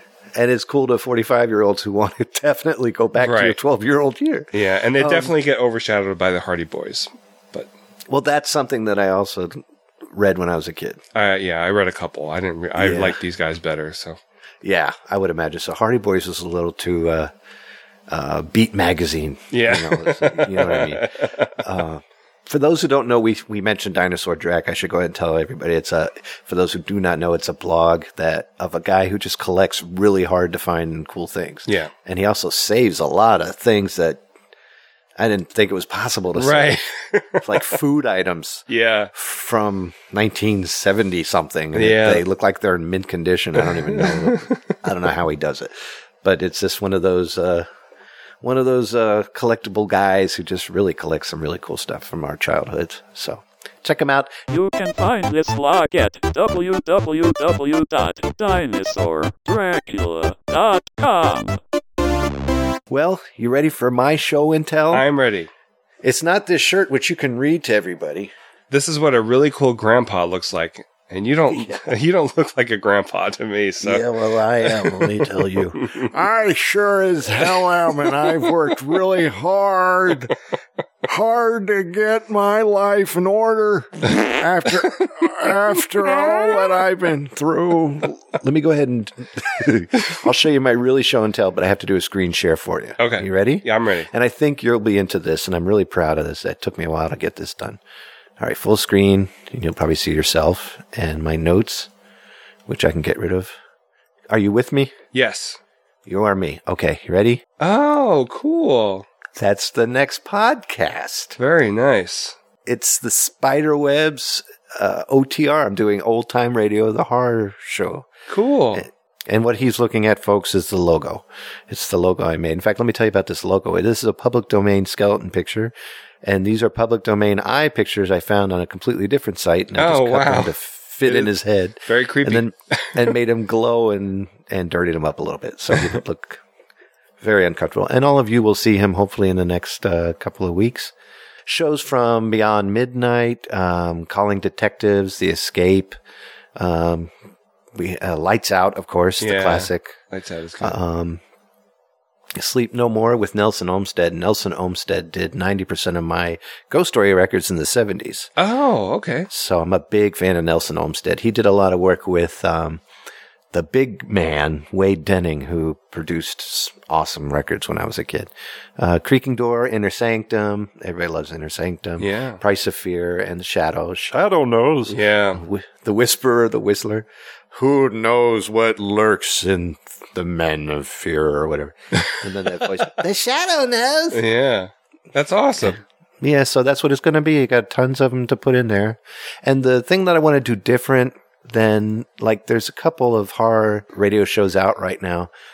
and it's cool to 45 year olds who want to definitely go back to your Right. 12 year old year. yeah and Um, they definitely get overshadowed by the hardy boys but Well, that's something that I also read when I was a kid. uh, yeah i read a couple i didn't re- i Yeah. like these guys better so Yeah, I would imagine. So Hardy Boys was a little too uh, uh, beat magazine. Yeah. you know, it's- you know what I mean. Uh, for those who don't know, we we mentioned Dinosaur Drac. I should go ahead and tell everybody. It's a for those who do not know, it's a blog that of a guy who just collects really hard to find and cool things. Yeah. and he also saves a lot of things that I didn't think it was possible to right save, like food items yeah from 1970 something. and Yeah. They look like they're in mint condition. I don't even know. I don't know how he does it, but it's just one of those, uh, one of those, uh, collectible guys who just really collects some really cool stuff from our childhood. So check him out. You can find this blog at www.dinosaurdracula.com. Well, you ready for my show and tell? i'm ready it's not this shirt, which you can read to everybody. this is what a really cool grandpa looks like and you don't you don't look like a grandpa to me so Yeah, well, I am. Let me tell you, I sure as hell am, and I've worked really hard, hard to get my life in order after after all that I've been through. Let me go ahead and I'll show you my really show and tell, but I have to do a screen share for you. Okay. you ready? Yeah, I'm ready. And I think you'll be into this, and I'm really proud of this. It took me a while to get this done. All right, full screen, and you'll probably see yourself and my notes, which I can get rid of. Are you with me? yes You are me. Okay, you ready? oh cool That's the next podcast. very nice It's the Spiderwebs uh, OTR. I'm doing old time radio, the horror show. cool And what he's looking at, folks, is the logo. It's the logo I made. In fact, let me tell you about this logo. This is a public domain skeleton picture, and these are public domain eye pictures I found on a completely different site, and I just Oh, cut wow. them to fit It in is his head, Very creepy. and then and made him glow and and dirtied him up a little bit, so he would look very uncomfortable. And all of you will see him hopefully in the next uh, couple of weeks. Shows from Beyond Midnight, um, Calling Detectives, The Escape, um, we uh, Lights Out, of course, the Yeah. classic. Lights out is good. Um, Sleep No More with Nelson Olmsted. Nelson Olmsted did 90% of my ghost story records in the 70s. oh, okay. So I'm a big fan of Nelson Olmsted. He did a lot of work with um, the big man, Wade Denning, who produced s- awesome records when I was a kid. Uh, Creaking Door, Inner Sanctum. Everybody loves Inner Sanctum. Yeah. Price of Fear and the Shadows. Shadow knows. Yeah. Whi- the Whisperer, the Whistler. Who knows what lurks in the men of fear or whatever. And then that voice, the shadow knows. Yeah. That's awesome. Yeah, so that's what it's going to be. You got tons of them to put in there. And the thing that I want to do different than, like, there's a couple of horror radio shows out right now.